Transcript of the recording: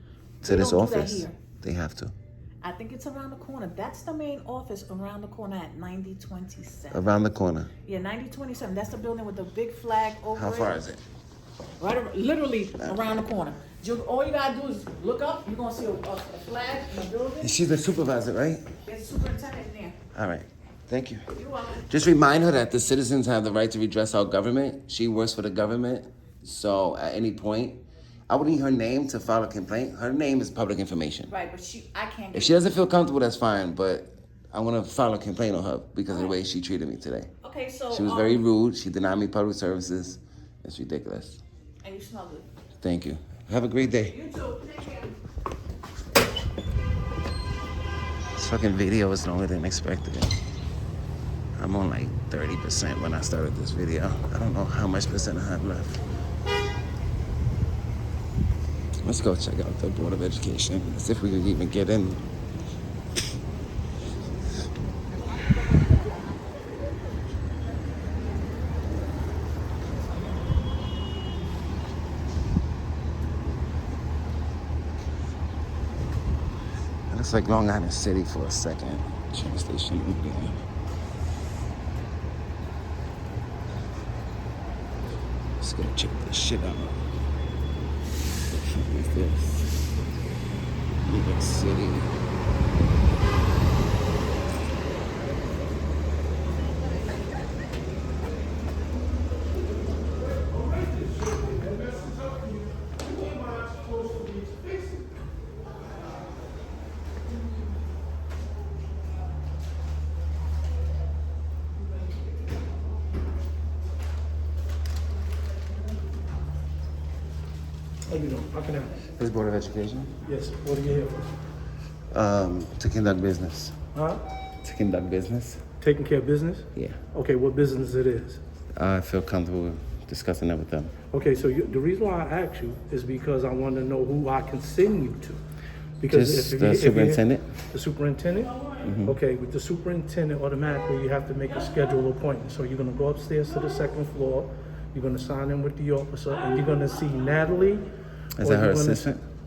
To this don't do that office. here. They have to. I think it's around the corner. That's the main office around the corner at 9027. Around the corner. Yeah, 9027. That's the building with the big flag over How far is it? Right, ar- literally around the corner. You, all you gotta do is look up. You're gonna see a, a, a flag in the building. She's the supervisor, right? There's a superintendent in All right. Thank you. there. You are. Just remind her that the citizens have the right to redress our government. She works for the government. So at any point, I would need her name to file a complaint. Her name is public information. Right, but she, I can't If get. she doesn't feel comfortable, that's fine. But I want to file a complaint on her because of the way she treated me today. Okay, so. She was um, very rude. She denied me public services. It's ridiculous. And you smell good. Thank you. Have a great day. You too. Take care. This fucking video is longer than expected. I'm on like 30% when I started this video. I don't know how much percent I have left. Let's go check out the Board of Education and see if we can even get in. It looks like Long Island City for a second. Train station. yeah. Let's go check this shit out. What is this? New York City. How you doing? How can I? This Board of Education? Yes, what are you here for? Um, to conduct business. Huh? To conduct business? Taking care of business? Yeah. Okay, what business it is? I feel comfortable discussing that with them. Okay, so you, the reason why I asked you is because I want to know who I can send you to. Just you- the you- superintendent? Mm-hmm. the superintendent? Okay, with the superintendent, automatically you have to make a schedule appointment. So you're gonna go upstairs to the second floor, you're gonna sign in with the officer, and you're gonna see Natalie. Is that or her you're gonna- assistant?